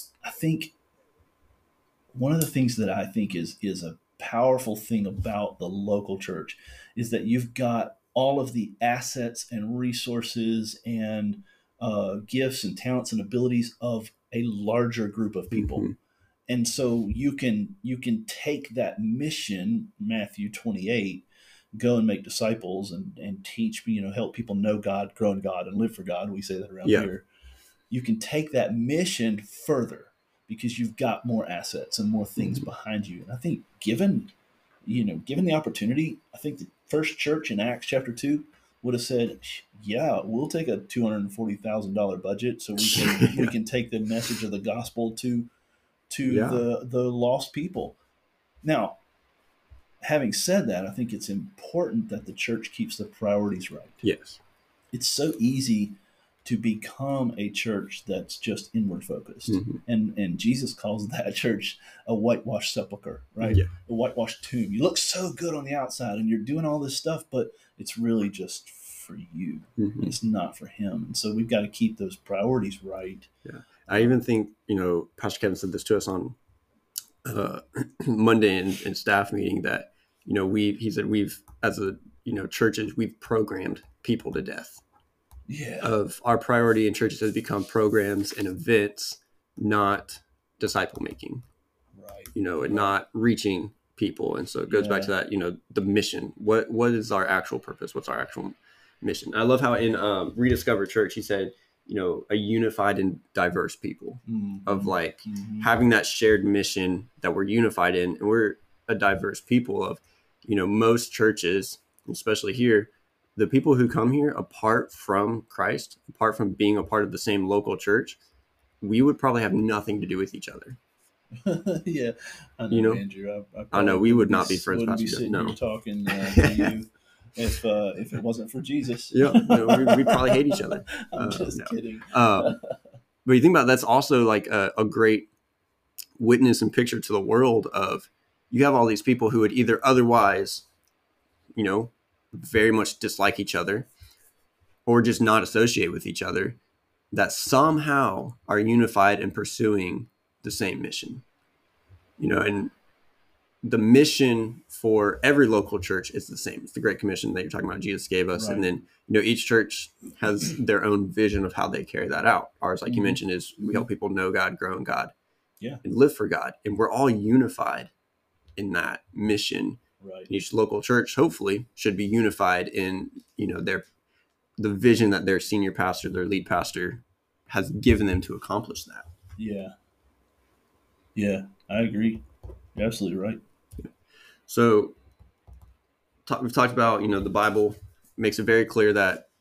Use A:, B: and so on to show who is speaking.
A: I think one of the things that I think is is a powerful thing about the local church is that you've got all of the assets and resources and uh, gifts and talents and abilities of a larger group of people
B: Mhm.
A: and so you can you can take that mission matthew 28 go and make disciples and and teach you know help people know god grow in god and live for god we say that around
B: Yeah.
A: here you can take that mission further because you've got more assets and more things
B: Mhm.
A: behind you and i think given you know given the opportunity i think the first church in acts chapter 2 would have said yeah we'll take a $240000 budget so we can we can take the message of the gospel to to
B: Yeah.
A: the the lost people. Now, having said that, I think it's important that the church keeps the priorities right.
B: Yes.
A: It's so easy to become a church that's just inward focused.
B: Mhm.
A: And and Jesus calls that church a whitewashed sepulcher, right?
B: Yeah.
A: A whitewashed tomb. You look so good on the outside and you're doing all this stuff, but it's really just for you.
B: Mhm.
A: It's not for him. And so we've got to keep those priorities right. Yeah.
B: I even think, you know, Pastor Kevin said this to us on uh, Monday in, in staff meeting that, you know, we he said we've as a you know churches we've programmed people to death.
A: Yeah.
B: Of our priority in churches has become programs and events, not disciple making.
A: right.
B: You know, and not reaching people. And so it goes back to that. You know, the mission. What what is our actual purpose? What's our actual mission? I love how in um, Rediscover Church he said, you know, a unified and diverse people of like
A: Mhm.
B: having that shared mission that we're unified in and we're a diverse people of you know most churches especially here the people who come here apart from christ apart from being a part of the same local church we would probably have nothing to do with each other
A: yeah, I know,
B: You know?
A: Andrew. I, I,
B: I know, we would
A: wouldn't
B: be friends
A: Wouldn't be sitting
B: no.
A: talking uh, to you if uh, if it wasn't for Jesus.
B: yeah know, we, we'd probably hate each other
A: I'm
B: Uh,
A: just
B: no.
A: kidding.
B: um, but you think about it, that's also like a, a great witness and picture to the world of you have all these people who would either otherwise you know very much dislike each other or just not associate with each other that somehow are unified in pursuing the same mission. You know and the mission for every local church is the same. It's the great commission that you're talking about jesus gave us. And then you know each church has their own vision of how they carry that out. Ours like you
A: Mhm.
B: mentioned is we help people know god grow in god
A: Yeah.
B: and live for god. And we're all unified in that mission
A: Right.
B: each local church hopefully should be unified in you know their the vision that their senior pastor their lead pastor has given them to accomplish that
A: Yeah. Yeah, I agree. You're absolutely right.
B: so we've talked about you know the bible makes it very clear that